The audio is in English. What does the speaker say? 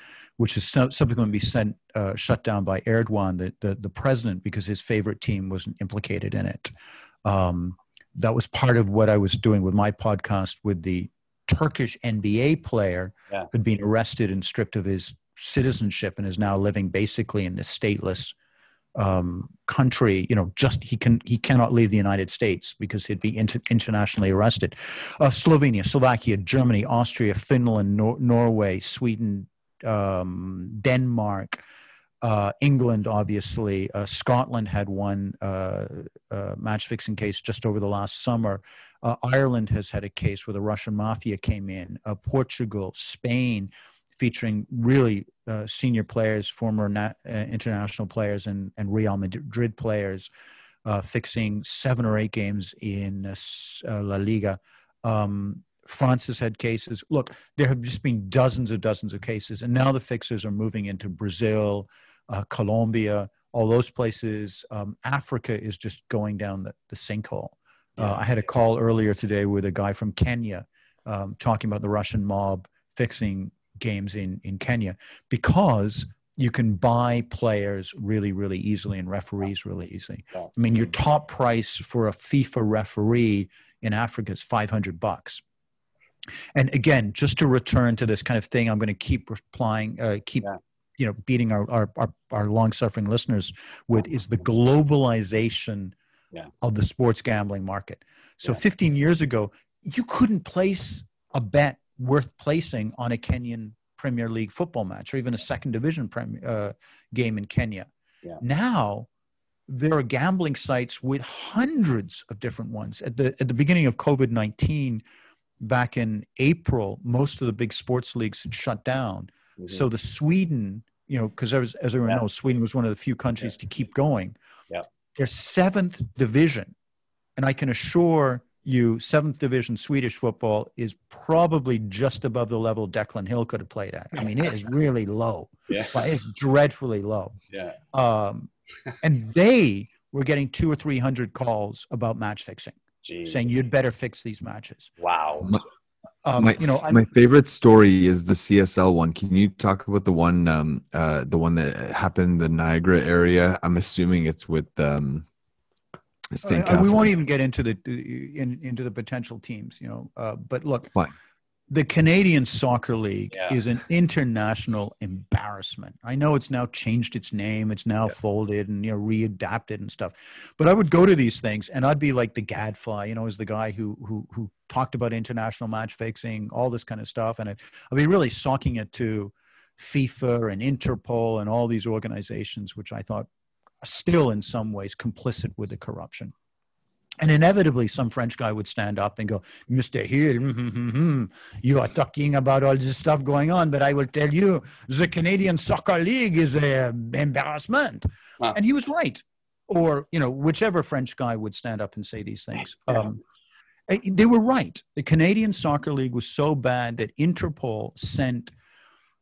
which is subsequently be sent uh, shut down by Erdogan, the, the, the president, because his favorite team wasn't implicated in it. Um, that was part of what I was doing with my podcast with the Turkish NBA player Yeah. who'd been arrested and stripped of his citizenship and is now living basically in this stateless um, country. You know, just he can he cannot leave the United States because he'd be inter- internationally arrested. Uh, Slovenia, Slovakia, Germany, Austria, Finland, Nor- Norway, Sweden, um, Denmark, uh, England, obviously. Uh, Scotland had one uh, uh, match fixing case just over the last summer. Uh, Ireland has had a case where the Russian mafia came in. Uh, Portugal, Spain, featuring really senior players, former na- international players, and, and Real Madrid players, fixing seven or eight games in La Liga. Um, France has had cases. Look, there have just been dozens and dozens of cases, and now the fixers are moving into Brazil, uh, Colombia, all those places. Um, Africa is just going down the, the sinkhole. Uh, I had a call earlier today with a guy from Kenya um, talking about the Russian mob fixing games in, in Kenya because you can buy players really, really easily and referees really easily. I mean, your top price for a FIFA referee in Africa is 500 bucks. And again, just to return to this kind of thing, I'm going to keep replying, uh, keep Yeah. You know, beating our our, our, our long suffering listeners with is the globalization Yeah. of the sports gambling market. So Yeah. 15 years ago, you couldn't place a bet worth placing on a Kenyan Premier League football match or even a second division prem, uh, game in Kenya. Yeah. Now, there are gambling sites with hundreds of different ones. At the at the beginning of COVID nineteen, back in April, most of the big sports leagues had shut down. Mhm. So the Sweden, you know, because as, as everyone Yeah. knows, Sweden was one of the few countries to keep going. Yeah. Their seventh division, and I can assure you, seventh division Swedish football is probably just above the level Declan Hill could have played at. I mean, it is really low. Yeah. Like, it's dreadfully low. yeah. Um, and they were getting two or three hundred calls about match fixing, Gee. saying you'd better fix these matches. wow. Um, My- you know, I, My favorite story is the CSL one. Can you talk about the one, um, uh, the one that happened in the Niagara area? I'm assuming it's with um, St. Uh, we won't even get into the in, into the potential teams, you know. Uh, but look, Fine. The Canadian Soccer League Yeah. is an international embarrassment. I know it's now changed its name; it's now Yeah. folded and you know readapted and stuff. But I would go to these things, and I'd be like the gadfly, you know, as the guy who who who talked about international match fixing, all this kind of stuff, and I'd, I'd be really socking it to FIFA and Interpol and all these organizations, which I thought are still in some ways complicit with the corruption. And inevitably, some French guy would stand up and go, Mr. Hill, hmm, hmm, hmm, you are talking about all this stuff going on, but I will tell you, the Canadian Soccer League is an embarrassment. Wow. And he was right. Or, you know, whichever French guy would stand up and say these things. Yeah. Um, eh, they were right. The Canadian Soccer League was so bad that Interpol sent,